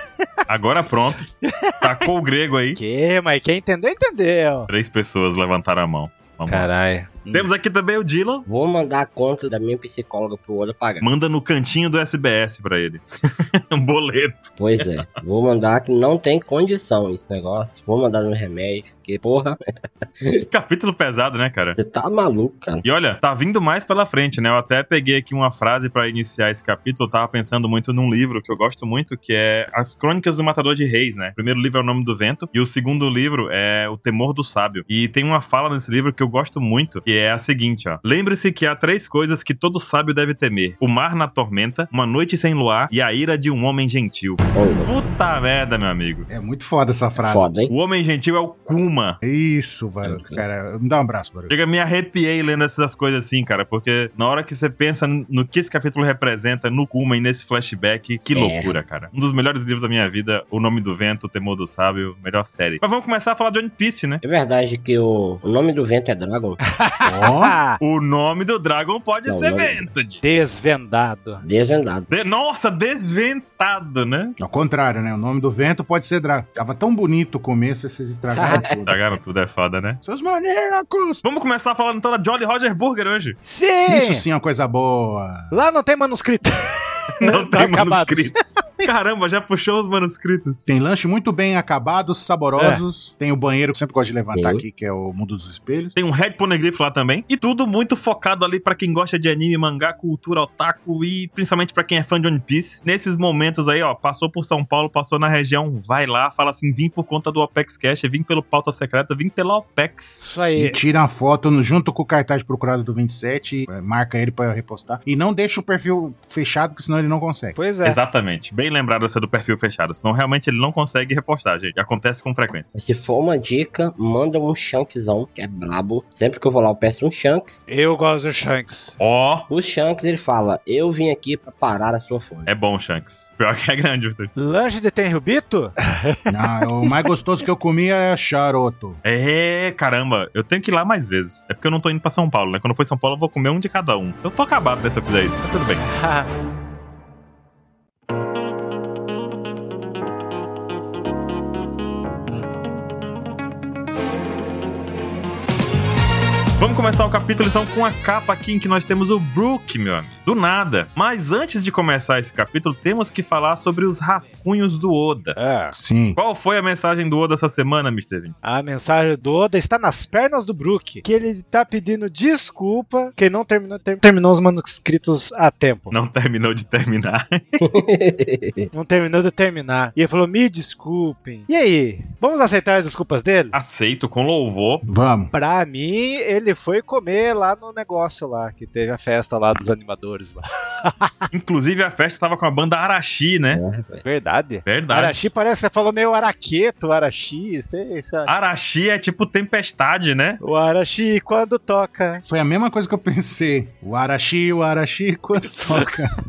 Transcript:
Agora pronto. Tacou o grego aí. Que, mas quem entendeu, entendeu. Três pessoas levantaram a mão. Vamos lá. Caralho. Temos aqui também o Dylan. Vou mandar a conta da minha psicóloga pro olho pagar. Manda no cantinho do SBS pra ele. um boleto. Pois é. Vou mandar que não tem condição esse negócio. Vou mandar no remédio. Que porra. Capítulo pesado, né, cara? Você tá maluco, cara. E olha, tá vindo mais pela frente, né? Eu até peguei aqui uma frase pra iniciar esse capítulo. Eu tava pensando muito num livro que eu gosto muito, que é As Crônicas do Matador de Reis, né? O primeiro livro é O Nome do Vento e o segundo livro é O Temor do Sábio. E tem uma fala nesse livro que eu gosto muito, que é a seguinte, ó. Lembre-se que há três coisas que todo sábio deve temer: o mar na tormenta, uma noite sem luar e a ira de um homem gentil. Ô, louco. Puta merda, meu amigo. É muito foda essa frase. Foda, hein? O homem gentil é o Kuma Isso, É. Baruco, cara. Me dá um abraço, Baruco. Chega, me arrepiei lendo essas coisas assim, cara, porque na hora que você pensa no que esse capítulo representa, no Kuma e nesse flashback, que É. loucura, cara. Um dos melhores livros da minha vida, O Nome do Vento, O Temor do Sábio, melhor série. Mas vamos começar a falar de One Piece, né? É verdade que o, o nome do vento é Dragon? Ó, Ah, O nome do Dragon pode Não, ser não. Vented. desvendado. Desvendado. De- Nossa, desventado, né? ao contrário, né? O nome do vento pode ser Drago. Tava tão bonito o começo, esses estragaram tudo. Tragaram tudo, é foda, né? Seus maníacos! Vamos começar falando então da Jolly Roger Burger hoje. Sim! Isso sim é uma coisa boa. Lá não tem manuscrito. Não Tá tem acabado. manuscritos. Caramba, já puxou os manuscritos. Tem lanche muito bem acabados, É. saborosos. Tem o banheiro que eu sempre gosto de levantar Sim. aqui, que é o Mundo dos Espelhos. Tem um Red Poneglyph lá também. E tudo muito focado ali pra quem gosta de anime, mangá, cultura, otaku e principalmente pra quem é fã de One Piece. Nesses momentos aí, ó, passou por São Paulo, passou na região, vai lá, fala assim: vim por conta do OPEX Cash, vim pelo Pauta Secreta, vim pela OPEX. Isso E aí. tira a foto no- junto com o cartaz procurado do 27, eh, marca ele pra eu repostar. E não deixa o perfil fechado, porque senão ele não consegue. Pois é. Exatamente. Bem lembrado essa do perfil fechado, senão realmente ele não consegue repostar, gente. Acontece com frequência. Se for uma dica, manda um Shankzão, que é brabo. Sempre que eu vou lá, eu peço um Shanks. Eu gosto do Shanks. Ó, O Shanks, ele fala, eu vim aqui pra parar a sua fome. é bom, Shanks. Pior que é grande, Vitor. Lanche de Tenryubito? Ah, o mais gostoso que eu comi é charoto. É, caramba, eu tenho que ir lá mais vezes. É porque eu não tô indo pra São Paulo, né? Quando eu for em São Paulo, eu vou comer um de cada um. Eu tô acabado né, se eu fizer isso, mas tudo bem. Vamos começar o capítulo então com a capa aqui em que nós temos o Brook, meu amigo. Do nada. Mas antes de começar esse capítulo, temos que falar sobre os rascunhos do Oda. é. Sim. Qual foi a mensagem do Oda essa semana, Mr. Vince? A mensagem do Oda está nas pernas do Brook, que ele tá pedindo desculpa que não terminou, ter- terminou os manuscritos a tempo. Não terminou de terminar. Não terminou de terminar. E ele falou: me desculpem. E aí, vamos aceitar as desculpas dele? Aceito com louvor. Vamos. Pra mim, ele foi comer lá no negócio lá, que teve a festa lá dos animadores lá. Inclusive, a festa tava com a banda Arashi, né? É, velho. Verdade. Verdade. Arashi. Arashi parece, você falou meio araqueto, arashi, sei, sei. lá. é tipo tempestade, né? O arashi quando toca. Foi a mesma coisa que eu pensei. O Arashi, o Arashi, quando toca.